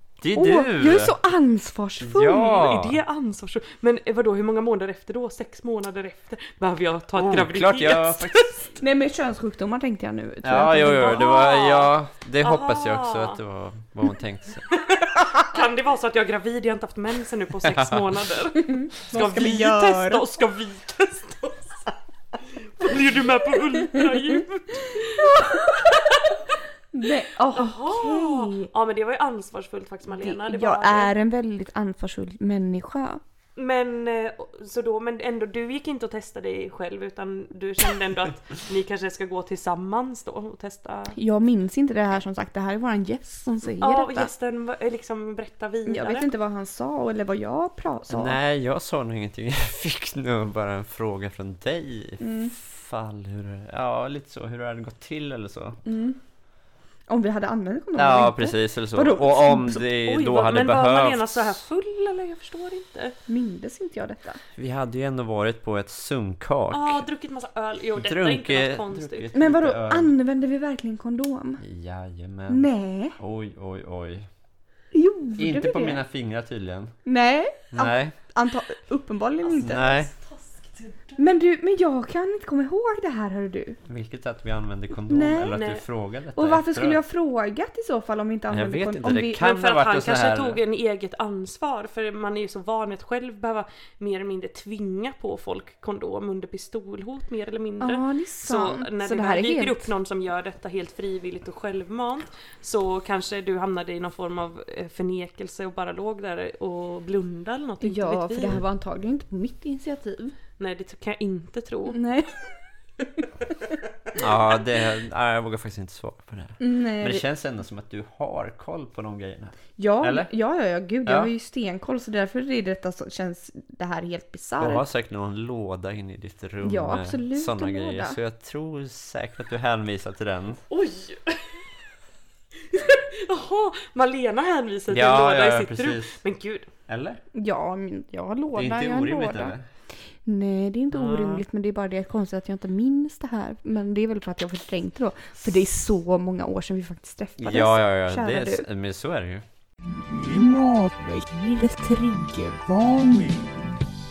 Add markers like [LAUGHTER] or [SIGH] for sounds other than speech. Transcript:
Det är Åh, du! jag är så ansvarsfull! Ja! Är det ansvarsfullt? Men eh, vadå, hur många månader efter då? Sex månader efter? Behöver jag ta ett Oh, klart jag graviditetstest? faktiskt... Nej men könssjukdomar tänkte jag nu. tror Ja, jag. jo, jo, det var, Aha. ja, det hoppas jag också "Ah, Aha. att det var vad hon tänkte sig. Kan det vara så att jag är gravid? Jag har inte haft mensen nu på sex månader. Ska, ska vi vi göra? testa oss? Ska vi testa oss? Blir du med på ultraljud? Nej, åh, Jaha. okej. Ja men det var ju ansvarsfullt faktiskt Malena. Det, var Jag det. är en väldigt ansvarsfull människa. Men eh, så då, men ändå du gick inte och testade dig själv utan du kände ändå att ni kanske ska gå tillsammans då och testa? Jag minns inte det här som sagt, det här är våran gäst som säger Ja, och detta. gästen eh, liksom berätta vidare. Jag vet inte vad han sa eller vad jag pra- sa. Nej, jag sa nog ingenting. [LAUGHS] Jag fick nog bara en fråga från dig. Mm. Mm, Fall hur, ja lite så, hur det hade gått till eller så. Mm. Om vi hade använt kondomer eller Ja, inte. precis eller så. Vadå? Och om det Oj, då vad- hade men var Malena behövts. så här full eller? Jag förstår inte. Mindes inte jag detta. Vi hade ju ändå varit på ett sunkak. Ja, Ah, druckit massa öl. Jo, detta är inte något konstigt. Men vadå, lite öl. använde vi verkligen kondom? Jajamän. Nej, Oj, oj, oj. gjorde vi Inte på det? mina fingrar tydligen. Nej, Nej, anta- uppenbarligen inte. Alltså, nej. Men du, men jag kan inte komma ihåg det här hörru du. Vilket att vi använde kondom Nej. eller att Nej. du frågade detta Och varför efteråt. skulle jag ha frågat i så fall om vi inte Jag använde vet kondom? inte, om det vi... kan- Men för ha att varit han en sån kanske här- tog en eget ansvar för man är ju så van vid att själv behöva mer eller mindre tvinga på folk kondom under pistolhot mer eller Ja, mindre. det är Så sant. när så det det här är dyker helt... upp någon som gör detta helt frivilligt och självmant så kanske du hamnade i någon form av eh, förnekelse och bara låg där och blundade eller något. inte Ja, vet vi. för det här var antagligen inte på mitt initiativ. Nej, det kan jag inte tro. Nej. Ja, det, nej, jag vågar faktiskt inte svara på det. här. Nej. Men det det- känns ändå som att du har koll på de grejerna. Ja, ja, Eller? ja, ja, gud, jag Ja. har ju stenkoll så därför är detta så, känns det här helt Du har bisarrt. säkert någon låda inne i ditt rum Ja, med absolut sådana en grejer. låda. Typ Så jag tror säkert att du hänvisar till den. Oj! [LAUGHS] Jaha, Malena hänvisar till Ja, en låda ja, ja, i sitt rum. precis. Men gud, Eller? Ja, men jag har låda, det är jag inte har orimligt låda. eller? Ah. Nej, det är inte Ja. orimligt men det är bara det konstigt att jag inte minns det här. Men det är väl för att jag har förträngt det då. För det är så många år sedan vi faktiskt Ja, träffades. ja, ja. kära Det du. är, men så är det ju. Klimatväckande triggervarning.